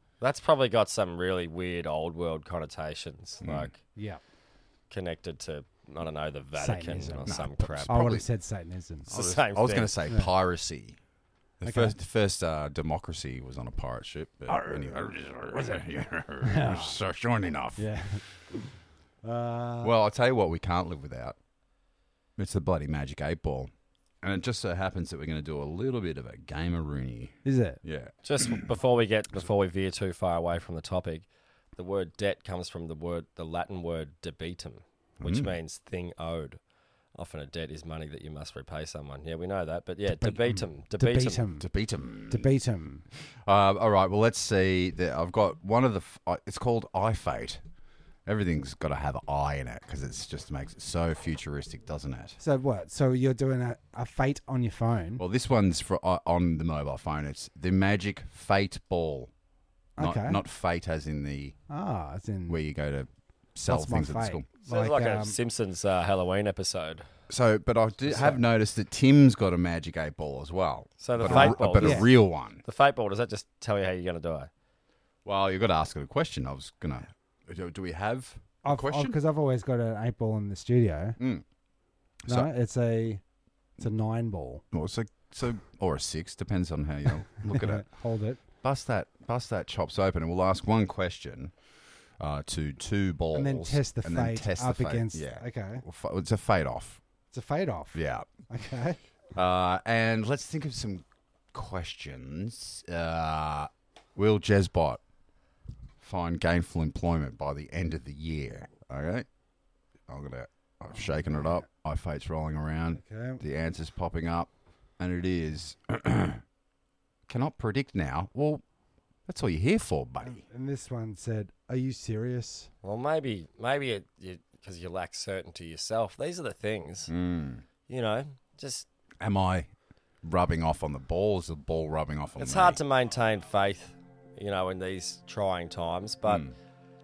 that's probably got some really weird old world connotations, like Yeah. connected to I don't know the Vatican Satanism. or No, some but- crap. I would Probably- have said Satanism. It's the same. I was thing. going to say piracy. The Okay. first, the first uh, democracy was on a pirate ship. But anyway. so sure enough. Yeah. Uh, Uh-huh. Well, I'll tell you what we can't live without. It's the bloody magic eight ball. And it just so happens that we're going to do a little bit of a game of Rooney. Is it? Yeah. Just before we get before we veer too far away from the topic, the word debt comes from the word the Latin word debitum, which means thing owed. Often a debt is money that you must repay someone. Yeah, we know that, but yeah, debitum, debitum. Debate him. To beat him. Debate him. Uh, all right. Well, let's see. The, I've got one of the. f- I- It's called iFate. Everything's got to have I in it because it's just makes it so futuristic, doesn't it? So what? So you're doing a, a fate on your phone. Well, this one's for uh, on the mobile phone. It's the Magic Fate Ball. Not, Okay. not fate as in the Ah, it's in where you go to sell What's my things at the fate? school. Sounds like, a um, Simpsons uh, Halloween episode. So, but I did, have noticed that Tim's got a Magic Eight Ball as well. Oh, So the but fate a, r- ball. but Yeah. a real one. The fate ball does that just tell you how you're going to die? Well, you've got to ask it a question. I was gonna. Do, do we have a I've, question? because I've always got an eight ball in the studio. Mm. No, So- it's a it's a nine ball. Well, so so or a six depends on how you look at it. Hold it, Bust that bust that chops open, and we'll ask one question uh, to two balls, and then test the and then fate test the up fate. against. Yeah, Okay, Well, fa- it's a fade off. it's a fade off. Yeah, Okay. uh, and let's think of some questions. Uh, will Jezbot find gainful employment by the end of the year? Okay, I'm gonna. I've shaken it up. I fate's rolling around. Okay. The answer's popping up, and it is cannot predict now. Well, that's all you're here for, buddy. And this one said, "Are you serious?" Well, maybe maybe it because you, lack certainty yourself. These are the things, Mm. you know. Just Am I rubbing off on the ball? Is the ball rubbing off on it's me? hard to maintain faith, you know, in these trying times. But Mm.